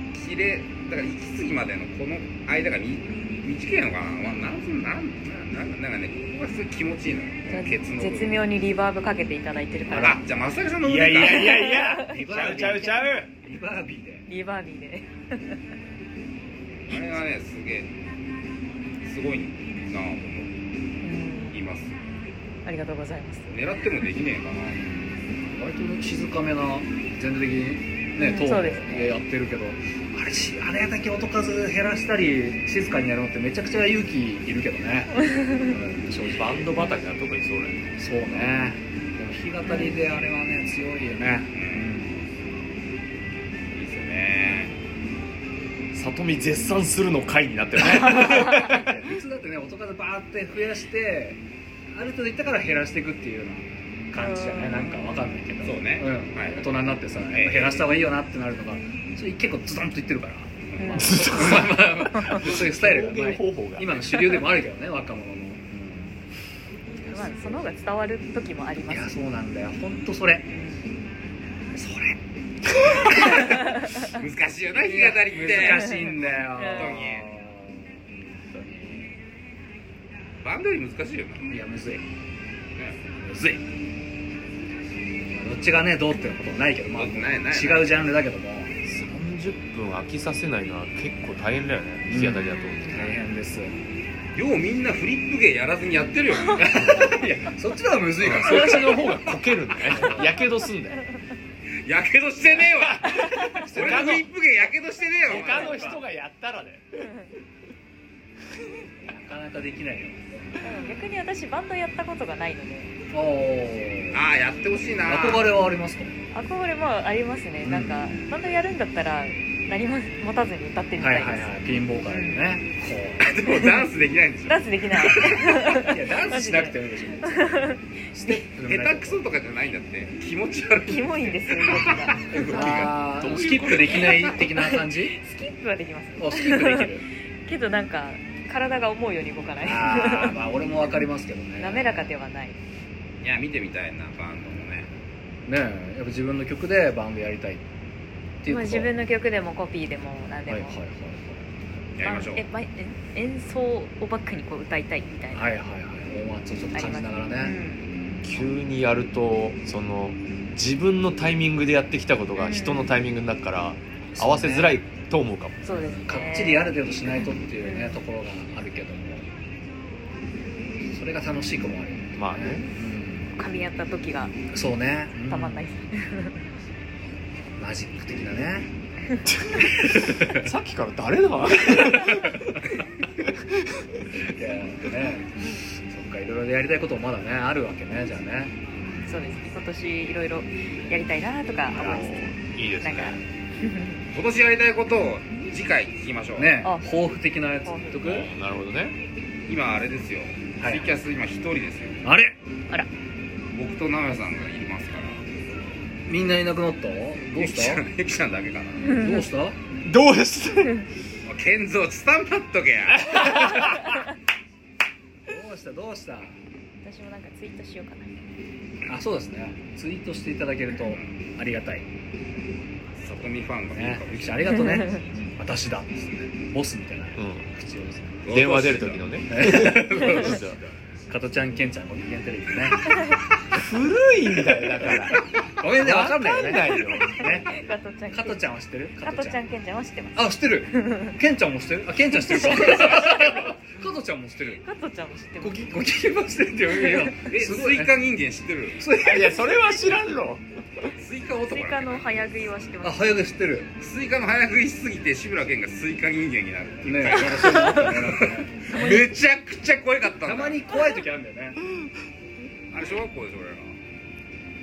綺麗だから息継ぎまでのこの間がみ短いのかな、まあ、なんつうなんなんなんなんかねここがすごい気持ちいいのよこのケツんの部分絶妙にリバーブかけていただいてるかあららじゃあ松坂さんのい腕やいかやいやいやちリバゃーうビちゃうーちゃうリバービーでリバービーであれはねすげえすごいなぁうん思いますありがとうございます狙ってもできねえ割と静かめな全体的にねうんトそーうンですでやってるけどあれしあれだけ音数減らしたり静かにやるのってめちゃくちゃ勇気いるけど ねうん正直バンド畑なとこにそうねそうねでも弾き語りであれはね強いよねかなうんいいっすよね里見絶賛するの回になってる ね普通だってね音数バーって増やしてある程度いったから減らしていくっていうような感じじゃないなんかわかんないけどそうねんはい大人になってさやっぱ減らした方がいいよなってなるのがそれ結構ズドンといってる からうんまあまあそういうスタイルが表ない現方法が今の主流でもあるけどね若者の、まあその方が伝わる時もありまいやすそうなんだよ本当それそれ難しいよな弾き語りって難しいんだよ本当にバンドより難しいよな、いやむずいむずいどっちがねどうってことはないけどまあ違ないないなういジャンルだけども30分飽きさせないのは結構大変だよね弾き語りだと思う大変ですいようみんなフリップ芸やらずに やってるよねやそっちの方がむずい からそっちの方がこけるんだよやけどすん だよやけどしてねえわ俺他のフのリップ芸やけどしてねえよお他前の人がやったらだよなかなかできないよ逆に私バンドやったことがないのでおおああやってほしいな憧れはありますか憧れもありますね、うんなんかバンドやるんだったら何も持たずに歌ってみはたいいです、はいはいピンボーカルでねでもダンスできないんでしょダンスできない こういやダンスしなくてもいいでしょステップの下手くそとかじゃないんだって気持ち悪いキモいんですよ動きが動きがあースキップできない的な感 じスキップはできますおスキップできるけどなんか体が思うように動かないああ まあ俺もわかりますけどね滑らかではないいや見てみたいなバンドもねねえやっぱ自分の曲でバンドやりたいっていうまあこと自分の曲でもコピーでも何ではも、いはいはいやりましょうえまえ演奏をバックにこう歌いたいみたいな、はいはいはいはい音圧をちょっとあり感ますじながらうねん急にやるとその自分のタイミングでやってきたことが人のタイミングになるから合わせづらいと思うかもそうですねかっちりある程度しないとっていうねところがあるけどもそれが楽しい子もあるよねまあね噛み合った時がうんそうねたまんないいです、マジック的なね さっきから誰だいやねそっかいろいろやりたいこともまだねあるわけねじゃあねそうです今年いろいろやりたいなとか思いいいでつつなんか今年やりたいことを次回聞きましょうねあ抱負的なやつ言っとくおなるほどね今あれですよはツいイキャス今一人ですよあれ僕と直哉さんがいますからみんないなくなったどうゆきちしゃ たんゆきちゃんだけかな どうしたどうです健三伝まっとけやどうしたどうした私もなんかツイートしようかなあそうですねツイートしていただけるとありがたいそこにファンが見るねかもゆきちゃんありがとうね 私だボスみたいな口をですねうん電話出る時のね実は加トちゃんけんちゃんご機嫌テレビで ね 古いんだよだからごめんねわわかんないよねよね加トちゃん加トちゃんは知ってる加トちゃんけんちゃんは知ってますあ知ってるけんちゃんも知ってるあけんちゃん知ってるか 加トちゃんも知ってる加トちゃんも知ってまごすきご機嫌も知ってるって言うよえすスごいイねカ人間知ってるそれいやそれは知らんろスイカ男だスイカの早食いは知ってあます早く知って るスイカの早食いしすぎて志村けんがスイカ人間になるね私も思ったねなんかねめちゃくちゃ怖かったんだたまに怖い時あるんだよねあれ小学校でしょ俺ら